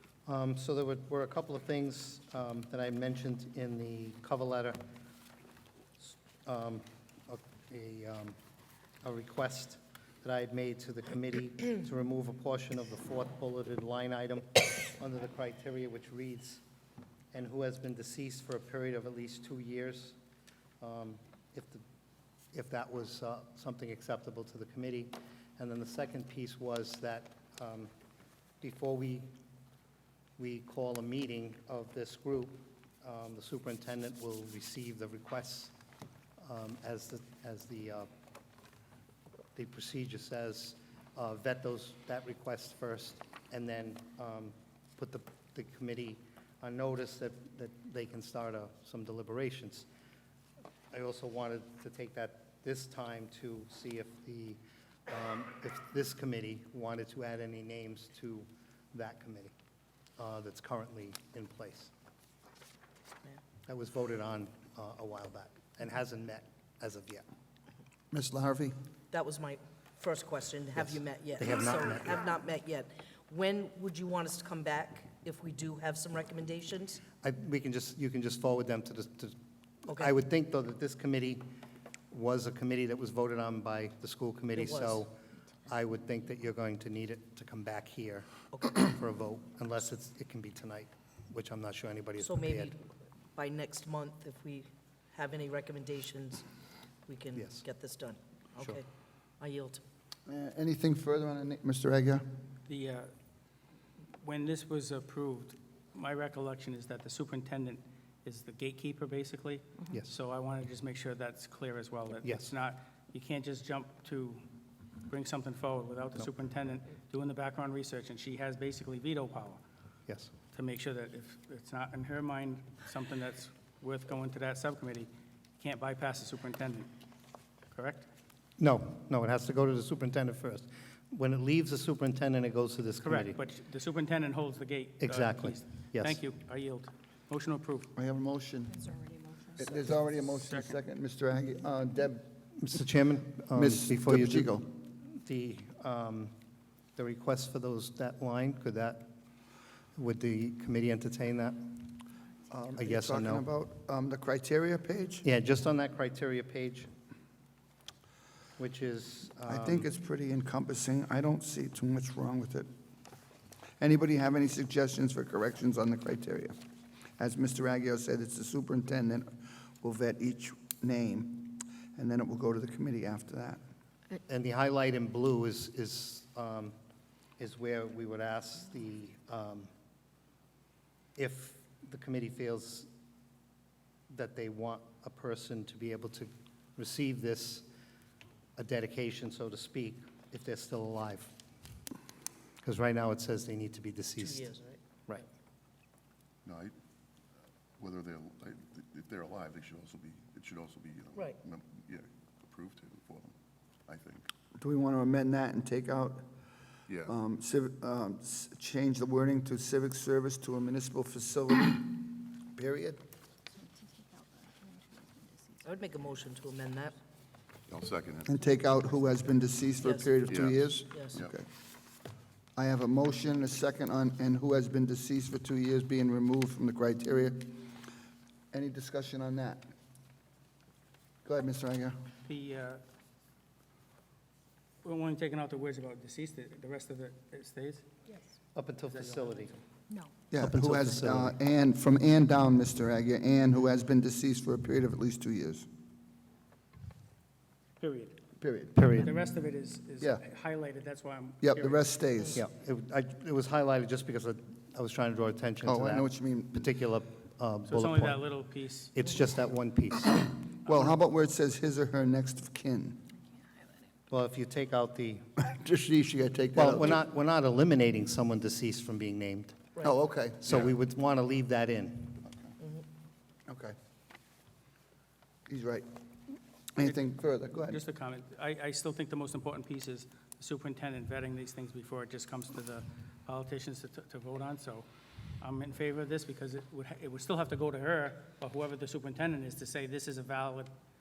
Um, So there were were a couple of things um, that I mentioned in the cover letter. S- um, A a, um, a request that I had made to the committee to remove a portion of the fourth bulleted line item under the criteria which reads, "and who has been deceased for a period of at least two years." um, If the if that was uh, something acceptable to the committee. And then the second piece was that um, before we, we call a meeting of this group, um, the superintendent will receive the requests um, as the, as the, uh, the procedure says, uh, vet those, that request first, and then um, put the, the committee on notice that, that they can start uh, some deliberations. I also wanted to take that this time to see if the, um, if this committee wanted to add any names to that committee uh, that's currently in place. That was voted on uh, a while back and hasn't met as of yet. Ms. Larrabee? That was my first question. Have you met yet? They have not So, met Have not met yet. When would you want us to come back if we do have some recommendations? I, we can just, you can just forward them to the, to, Okay. I would think, though, that this committee was a committee that was voted on by the school committee, It was. so I would think that you're going to need it to come back here for a vote, unless it's, it can be tonight, which I'm not sure anybody is So maybe prepared. by next month, if we have any recommendations, we can Yes. get this done. Sure. Okay, I yield. Uh, Anything further on, any- Mr. Aguirre? The, uh, when this was approved, my recollection is that the superintendent is the gatekeeper, basically. Yes, So I want to just make sure that's clear as well, that Yes. it's not, you can't just jump to bring something forward without the No. superintendent doing the background research, and she has basically veto power yes, to make sure that if it's not, in her mind, something that's worth going to that subcommittee, you can't bypass the superintendent, correct? no, no, it has to go to the superintendent first. When it leaves the superintendent, it goes to this committee. Correct, but the superintendent holds the gate. uh, Exactly, keys. yes. Thank you, I yield. Motion approved. We have a motion. Uh, There's already a motion, second, Mr. Aguirre, uh, Deb, Mr. Chairman, um, Ms. before you do, Pacheco? the, um, the request for those, that line, could that, would the committee entertain that? um, A yes or no? Talking about um, the criteria page? Yeah, just on that criteria page, which is. I think um, it's pretty encompassing. I don't see too much wrong with it. Anybody have any suggestions for corrections on the criteria? As Mr. Aguirre said, it's the superintendent will vet each name, and then it will go to the committee after that. um, And the highlight in blue is, is, um, is where we would ask the, um, if the committee feels that they want a person to be able to receive this, a dedication, so to speak, if they're still alive. Because right now it says they need to be Two deceased. years, right? Right. No, I- whether they're, I- if they're alive, they should also be, it should also be, you know. Right. mem- Yeah, approved to- for them, I think. Do we want to amend that and take out, Yeah, um, civ- um, s- change the wording to civic service to a municipal facility, period? I would make a motion to amend that, I'll second it. And take out who has been deceased for a Yes. period of two Yeah. years? yes. Yeah. Okay. I have a motion, a second on, and who has been deceased for two years being removed from the criteria. Any discussion on that? Go ahead, Mr. Aguirre. The, uh, we're only taking out the words about deceased, the the rest of it it stays? Up until facility. No. Yeah, Up who until has, uh, facility. and, from and down, Mr. Aguirre, and who has been deceased for a period of at least two years, Period. period. The Period. rest of it is is Yeah. highlighted, that's why I'm. Yep, the curious. rest stays. Yeah, it, I, it was highlighted just because I, I was trying to draw attention to Oh, I know that what you mean. particular uh, bullet point. So it's only that little piece. It's just that one piece. Well, how about where it says his or her next of kin? Well, if you take out the, Just, you gotta take that out. well, we're not, we're not eliminating someone deceased from being named, Oh, okay, so we would want to leave that in. okay. He's right. Anything further? Go ahead. Just a comment. I, I still think the most important piece is the superintendent vetting these things before it just comes to the politicians to, to vote on. So I'm in favor of this because it would, ha- it would still have to go to her or whoever the superintendent is to say this is a valid